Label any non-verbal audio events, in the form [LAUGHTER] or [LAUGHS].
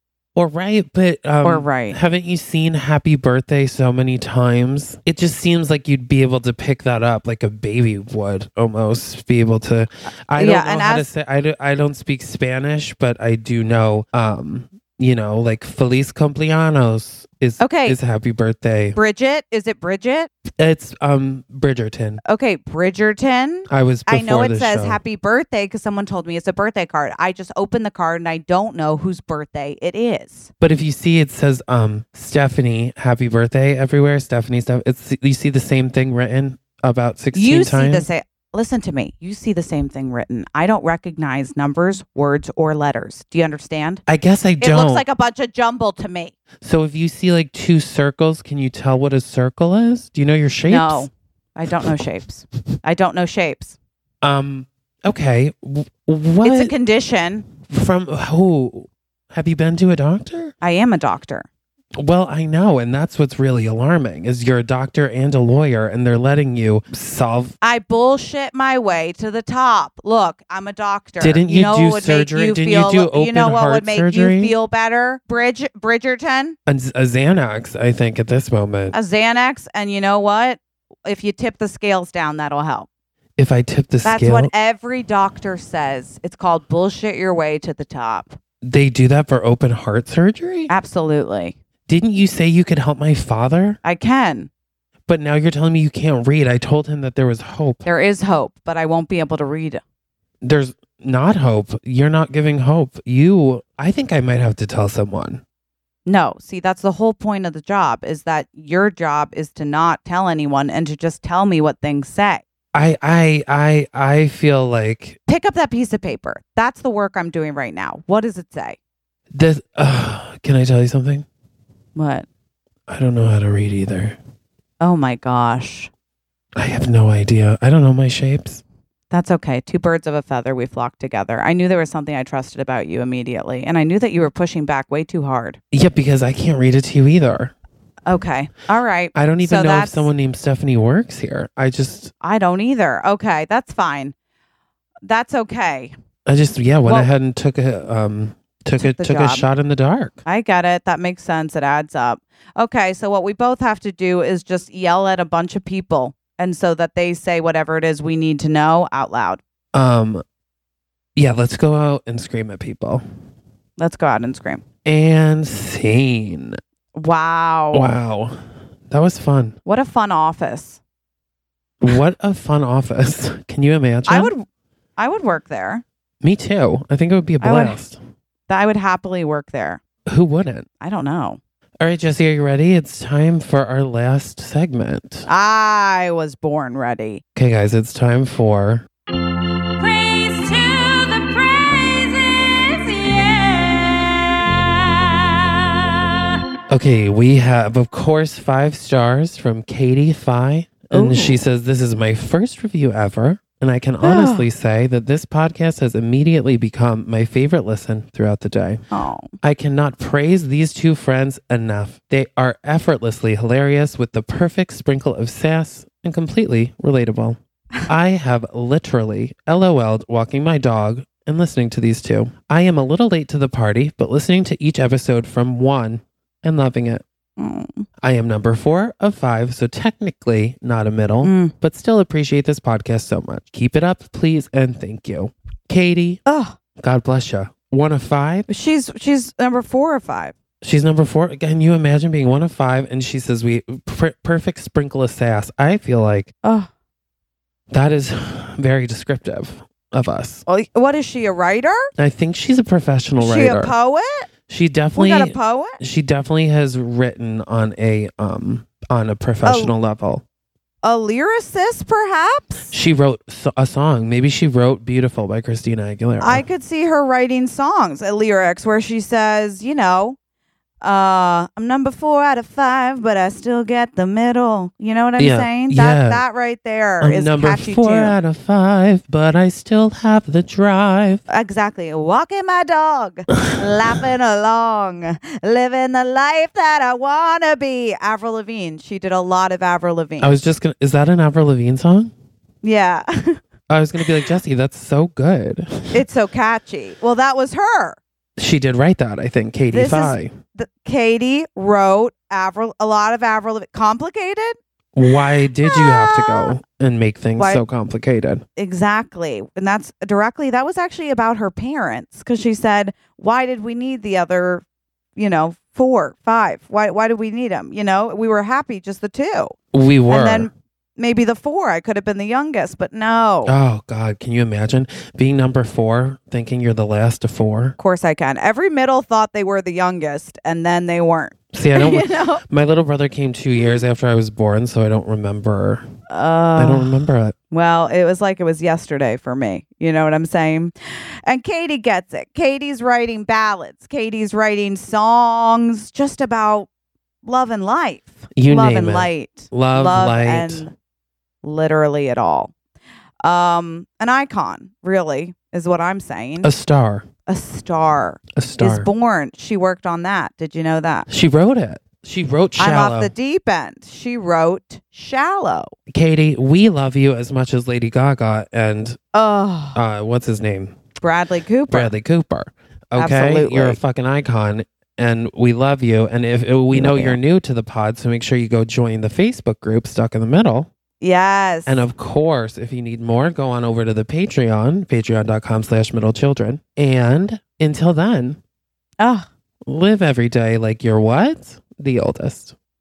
or write, but um, or right. haven't you seen Happy Birthday so many times? It just seems like you'd be able to pick that up like a baby would almost be able to. I Yeah, don't know and how as- to say. I, do, I don't speak Spanish, but I do know. Um, you know, like Feliz cumpleaños is Okay. is Happy Birthday. Bridget. Is it Bridget? It's um Bridgerton. Okay. Bridgerton. I was. Before I know it this says show. happy birthday because someone told me it's a birthday card. I just opened the card and I don't know whose birthday it is. But if you see it says um Stephanie, happy birthday everywhere, Stephanie stuff. It's you see the same thing written about sixteen you see times. the same. Listen to me. You see the same thing written. I don't recognize numbers, words, or letters. Do you understand? I guess I It don't. looks like a bunch of jumble to me. so if you see like two circles, can you tell what a circle is? Do you know your shapes? No, I don't know shapes. I don't know shapes. Um. Okay. W- It's a What condition. from who? Have you been to a doctor? I am a doctor. Well, I know, and that's what's really alarming is you're a doctor and a lawyer, and they're letting you solve. I bullshit my way to the top. Look, I'm a doctor. Didn't you know do what would make surgery? You Didn't you feel, do You open know what heart would make surgery? you feel better? Bridge Bridgerton, A, a Xanax, I think, at this moment. a Xanax, and you know what? If you tip the scales down, that'll help. if I tip the That's scale, what every doctor says. It's called bullshit your way to the top. They do that for open heart surgery? Absolutely. Didn't you say you could help my father? I can. But now you're telling me you can't read. I told him that there was hope. There is hope, but I won't be able to read. There's not hope. You're not giving hope. You, I think I might have to tell someone. No, see, that's the whole point of the job is that your job is to not tell anyone and to just tell me what things say. I, I, I, I feel like Pick up that piece of paper. That's the work I'm doing right now. What does it say? this. Uh, can I tell you something? What? I don't know how to read either. Oh my gosh. I have no idea. I don't know my shapes. That's okay. Two birds of a feather, we flock together. I knew there was something I trusted about you immediately, and I knew that you were pushing back way too hard. Yeah, because I can't read it to you either. Okay. All right. I don't even So know if that's- someone named Stephanie works here. I just, I don't either. Okay. That's fine. That's okay. I just yeah went Well- ahead and took a um took, Took a the took a job. shot in the dark. I get it. That makes sense. It adds up. Okay, so what we both have to do is just yell at a bunch of people and so that they say whatever it is we need to know out loud. Um, yeah, let's go out and scream at people Let's go out and scream. and scene. Wow. Wow, that was fun. What a fun office. What a fun office. [LAUGHS] Can you imagine? I would I would work there. Me too. I think it would be a I would- blast. Th- I would happily work there. Who wouldn't? I don't know. All right, Jesse, are you ready? It's time for our last segment. I was born ready. Okay, guys, it's time for Praise to the praises, yeah. Okay, we have, of course, five stars from Katie Fi. And Ooh. she says, This is my first review ever. And I can honestly say that this podcast has immediately become my favorite listen throughout the day. Oh. I cannot praise these two friends enough. They are effortlessly hilarious with the perfect sprinkle of sass and completely relatable. I have literally LOL'd walking my dog and listening to these two. I am a little late to the party, but listening to each episode from one and loving it. Mm. I am number four of five, so technically not a middle, Mm. but still appreciate this podcast so much. Keep it up, please, and thank you. Katie, Oh, God bless you. One of five. she's she's number four or five. She's number four. Can you imagine being one of five? And she says, "We per- perfect sprinkle of sass." I feel like Oh, that is very descriptive of us. well, Oh, what is she? A writer? I think she's a professional Is she writer. a poet? she We definitely got a poet. she definitely has written on a um on a professional Oh. level. A lyricist, perhaps. She wrote so- a song. Maybe she wrote "Beautiful" by Christina Aguilera. I could see her writing songs, uh, lyrics where she says, you know, uh, I'm number four out of five, but I still get the middle. You know what I'm Yeah. saying? Yeah. That that right there is I'm number catchy four tune. out of five, but I still have the drive. Exactly. Walking my [LAUGHS] dog, laughing along, living the life that I wanna be. Avril Lavigne. She did a lot of Avril Lavigne. I was just gonna. Is that an Avril Lavigne song? yeah. [LAUGHS] I was gonna be like Jesse. That's so good. it's so catchy. Well, that was her. She did write that. I think Katie This is- Fi. The, Katie wrote Avril a lot of Avril Lavigne. Complicated? Why did you have to go and make things Ah. Why- so complicated? Exactly. And that's directly that was actually about her parents because she said, "Why did we need the other, you know, four, five? Why why did we need them? You know, we were happy just the two. We were. And then maybe the four. I could have been the youngest, but no. oh God, can you imagine being number four, thinking you're the last of four? of course I can. Every middle thought they were the youngest and then they weren't. See, I [LAUGHS] don't. you know? My little brother came two years after I was born, so I don't remember. Uh, I don't remember it. Well, it was like it was yesterday for me. You know what I'm saying? And Katie gets it. Katie's writing ballads. Katie's writing songs just about love and life. You love name and it. light. Love, light. and literally it all. Um, an icon, really, is what I'm saying. a star. A star, A is star. born. She worked on that. Did you know that? she wrote it. She wrote shallow. I'm off the deep end. She wrote shallow. Katie, we love you as much as Lady Gaga and Oh, uh, what's his name? Bradley Cooper. Bradley Cooper. Okay, Absolutely. you're a fucking icon, and we love you. And if we know love you. you're new to the pod, so make sure you go join the Facebook group Stuck in the Middle. Yes. And uh, of course, if you need more, go on over to the Patreon, Patreon.com/slash Middle Children. And until then, oh, live every day like you're what the oldest.